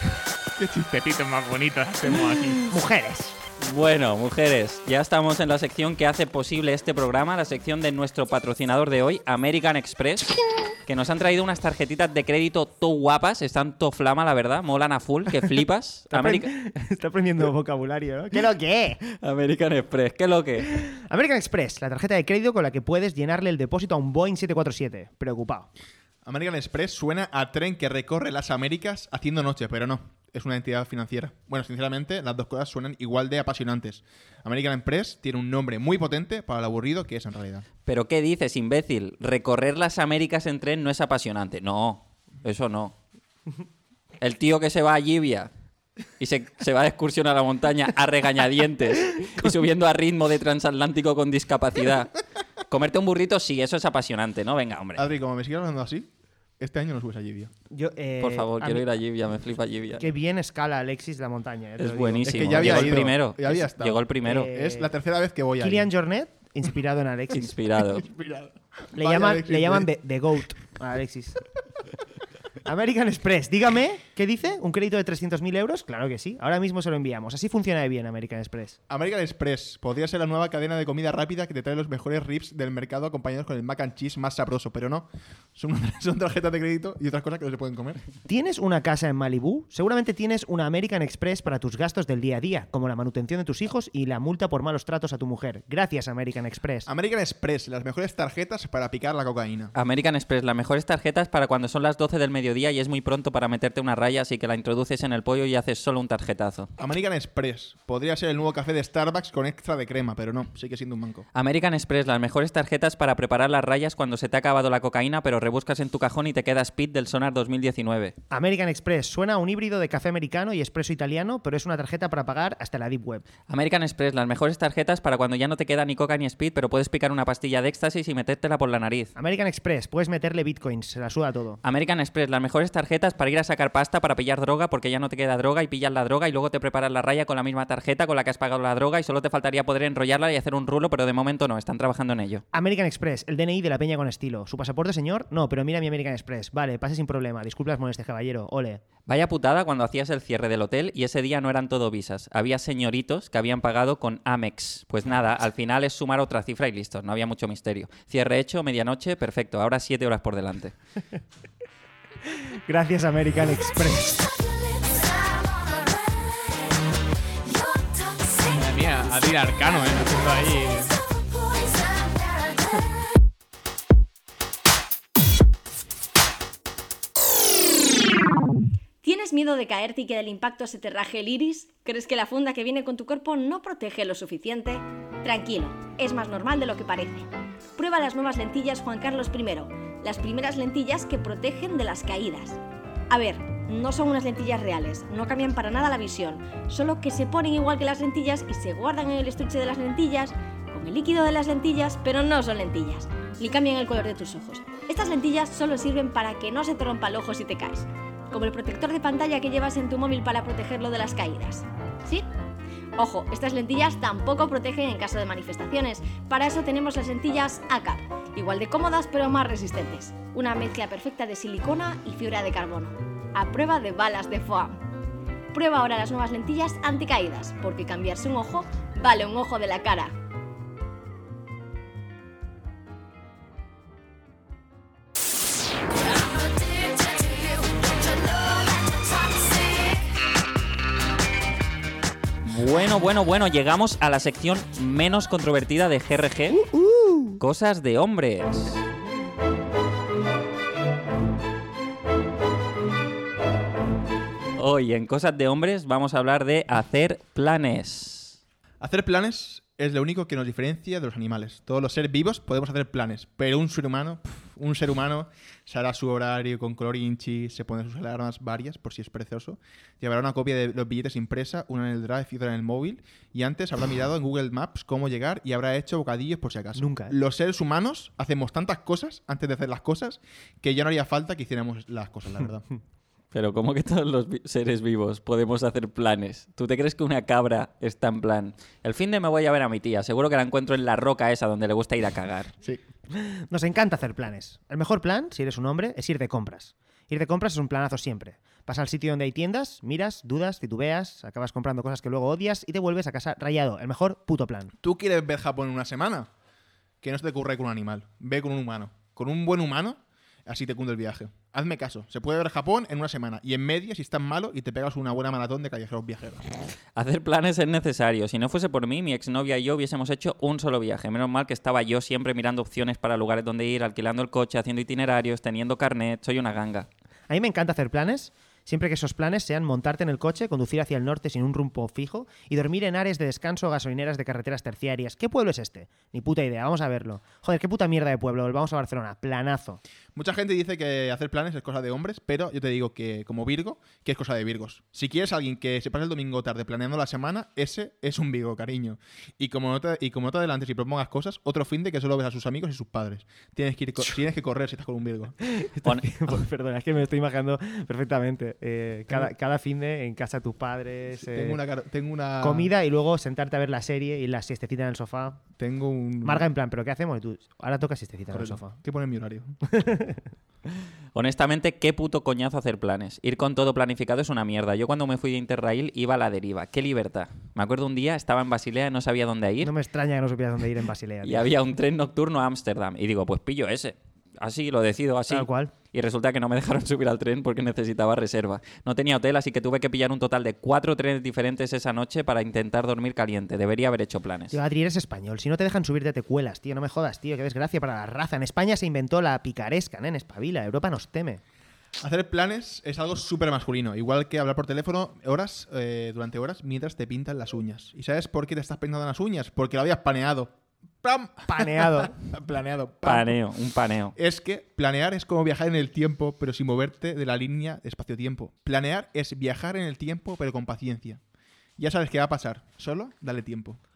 Qué chistecitos más bonitos hacemos aquí. Mujeres. Bueno, mujeres, ya estamos en la sección que hace posible este programa, la sección de nuestro patrocinador de hoy, American Express, que nos han traído unas tarjetitas de crédito to guapas, están to flama, la verdad, molan a full, que flipas. Está, América- apren- está aprendiendo vocabulario, ¿no? ¿Qué lo que? American Express, ¿qué lo que? American Express, la tarjeta de crédito con la que puedes llenarle el depósito a un Boeing 747. Preocupado. American Express suena a tren que recorre las Américas haciendo noche, pero no. Es una entidad financiera. Bueno, sinceramente, las dos cosas suenan igual de apasionantes. American Express tiene un nombre muy potente para lo aburrido que es en realidad. Pero ¿qué dices, imbécil? Recorrer las Américas en tren no es apasionante. No, eso no. El tío que se va a Libia y se, se va de excursión a la montaña a regañadientes y subiendo a ritmo de transatlántico con discapacidad. Comerte un burrito, sí, eso es apasionante, ¿no? Venga, hombre. Adri, como me sigas hablando así, este año no subes allí, tío. Yo, eh, Por favor, a quiero mí- ir a Libia, me flipa Libia. Qué bien escala Alexis la montaña. eh, te lo Es digo. buenísimo. Es que ya había Llegó el ido, primero. ya había Es- estado. Llegó el primero. Eh, Es la tercera vez que voy allí. Kilian Jornet, inspirado en Alexis. Inspirado. Le Vaya llaman, Alexis, le eh. llaman the, the Goat a Alexis. American Express, dígame, ¿qué dice? ¿Un crédito de 300.000 euros? Claro que sí, ahora mismo se lo enviamos. Así funciona de bien American Express. American Express podría ser la nueva cadena de comida rápida que te trae los mejores rips del mercado acompañados con el mac and cheese más sabroso, pero no. Son, son tarjetas de crédito y otras cosas que no se pueden comer. ¿Tienes una casa en Malibú? Seguramente tienes una American Express para tus gastos del día a día, como la manutención de tus hijos y la multa por malos tratos a tu mujer. Gracias, American Express. American Express, las mejores tarjetas para picar la cocaína. American Express, las mejores tarjetas para cuando son las 12 del mediodía y es muy pronto para meterte una raya, así que la introduces en el pollo y haces solo un tarjetazo. American Express podría ser el nuevo café de Starbucks con extra de crema, pero no, sigue siendo un banco. American Express, las mejores tarjetas para preparar las rayas cuando se te ha acabado la cocaína, pero rebuscas en tu cajón y te queda Speed del Sonar 2019. American Express suena a un híbrido de café americano y expreso italiano, pero es una tarjeta para pagar hasta la Deep Web. American Express, las mejores tarjetas para cuando ya no te queda ni coca ni Speed, pero puedes picar una pastilla de éxtasis y metértela por la nariz. American Express, puedes meterle bitcoins, se la suda todo. American Express, las mejores tarjetas para ir a sacar pasta para pillar droga porque ya no te queda droga y pillas la droga y luego te preparas la raya con la misma tarjeta con la que has pagado la droga y solo te faltaría poder enrollarla y hacer un rulo, pero de momento no, están trabajando en ello. American Express, el DNI de la peña con estilo. ¿Su pasaporte, señor? No, pero mira mi American Express. Vale, pase sin problema. Disculpe las molestias, caballero. Ole. Vaya putada cuando hacías el cierre del hotel y ese día no eran todo visas. Había señoritos que habían pagado con Amex. Pues nada, al final es sumar otra cifra y listo, no había mucho misterio. Cierre hecho, medianoche, perfecto, ahora siete horas por delante. Gracias, American Express. Madre mía, Adri Arcano, ¿eh? Haciendo ahí. ¿Tienes miedo de caerte y que del impacto se te raje el iris? ¿Crees que la funda que viene con tu cuerpo no protege lo suficiente? Tranquilo, es más normal de lo que parece. Prueba las nuevas lentillas Juan Carlos I, las primeras lentillas que protegen de las caídas. A ver, no son unas lentillas reales, no cambian para nada la visión, solo que se ponen igual que las lentillas y se guardan en el estuche de las lentillas, con el líquido de las lentillas, pero no son lentillas, ni cambian el color de tus ojos. Estas lentillas solo sirven para que no se te rompa el ojo si te caes, como el protector de pantalla que llevas en tu móvil para protegerlo de las caídas. ¿Sí? Ojo, estas lentillas tampoco protegen en caso de manifestaciones. Para eso tenemos las lentillas ACAP, igual de cómodas pero más resistentes. Una mezcla perfecta de silicona y fibra de carbono. A prueba de balas de foam. Prueba ahora las nuevas lentillas anticaídas, porque cambiarse un ojo vale un ojo de la cara. Bueno, bueno, bueno, llegamos a la sección menos controvertida de GRG. Cosas de hombres. Hoy en Cosas de hombres vamos a hablar de hacer planes. Hacer planes es lo único que nos diferencia de los animales. Todos los seres vivos podemos hacer planes, pero un ser humano, pf, un ser humano se hará su horario con color inchi, se pone sus alarmas varias por si es perezoso, llevará una copia de los billetes impresa, una en el drive y otra en el móvil, y antes habrá mirado en Google Maps cómo llegar y habrá hecho bocadillos por si acaso. Nunca, ¿eh? Los seres humanos hacemos tantas cosas antes de hacer las cosas que ya no haría falta que hiciéramos las cosas, la verdad. Pero ¿cómo que todos los vi- seres vivos podemos hacer planes? ¿Tú te crees que una cabra está en plan? El fin de me voy a ver a mi tía, seguro que la encuentro en la roca esa donde le gusta ir a cagar. Sí. Nos encanta hacer planes. El mejor plan, si eres un hombre, es ir de compras. Ir de compras es un planazo siempre. Vas al sitio donde hay tiendas, miras, dudas, titubeas, acabas comprando cosas que luego odias y te vuelves a casa rayado. El mejor puto plan. ¿Tú quieres ver Japón en una semana? Que no se te ocurra ir con un animal. Ve con un humano. Con un buen humano, así te cunde el viaje. Hazme caso. Se puede ver Japón en una semana. Y en medio, si estás malo, y te pegas una buena maratón de callejeros viajeros. Hacer planes es necesario. Si no fuese por mí, mi exnovia y yo hubiésemos hecho un solo viaje. Menos mal que estaba yo siempre mirando opciones para lugares donde ir, alquilando el coche, haciendo itinerarios, teniendo carnet. Soy una ganga. A mí me encanta hacer planes, siempre que esos planes sean montarte en el coche, conducir hacia el norte sin un rumbo fijo y dormir en áreas de descanso o gasolineras de carreteras terciarias. ¿Qué pueblo es este? Ni puta idea, vamos a verlo. Joder, qué puta mierda de pueblo, volvamos a Barcelona. Planazo. Mucha gente dice que hacer planes es cosa de hombres, pero yo te digo que, como Virgo, que es cosa de Virgos. Si quieres a alguien que se pase el domingo tarde planeando la semana, ese es un Virgo, cariño. Y como no te, y como no te adelantes y propongas cosas, otro fin de que solo ves a sus amigos y sus padres. Tienes que, ir co- tienes que correr si estás con un Virgo. Pon- Perdona, es que me estoy imaginando perfectamente. Eh, cada, cada fin de en casa de tus padres. eh, Tengo una... cara- Tengo una comida y luego sentarte a ver la serie y la siestecita en el sofá. Tengo un... Marga, en plan, ¿pero qué hacemos? Y tú, ahora toca siestecita en el Correcto. sofá. ¿Qué pone en mi horario? Honestamente, qué puto coñazo hacer planes. Ir con todo planificado es una mierda. Yo cuando me fui de Interrail iba a la deriva. Qué libertad. Me acuerdo un día, estaba en Basilea, no sabía dónde ir. No me extraña que no supieras dónde ir en Basilea. Y tío. había un tren nocturno a Ámsterdam. Y digo, pues pillo ese. Así, lo decido así. Tal cual. Y resulta que no me dejaron subir al tren porque necesitaba reserva. No tenía hotel, así que tuve que pillar un total de cuatro trenes diferentes esa noche para intentar dormir caliente. Debería haber hecho planes. Tío, Adri, eres español. Si no te dejan subirte, te cuelas, tío. No me jodas, tío. Qué desgracia para la raza. En España se inventó la picaresca, ¿no? En espabila. Europa nos teme. Hacer planes es algo súper masculino, igual que hablar por teléfono horas, eh, durante horas, mientras te pintan las uñas. ¿Y sabes por qué te estás pintando las uñas? Porque lo habías planeado. ¡Pam! Paneado. planeado. ¡Pam! Paneo, un paneo. Es que planear es como viajar en el tiempo, pero sin moverte de la línea espacio-tiempo. Planear es viajar en el tiempo, pero con paciencia. Ya sabes qué va a pasar. Solo dale tiempo.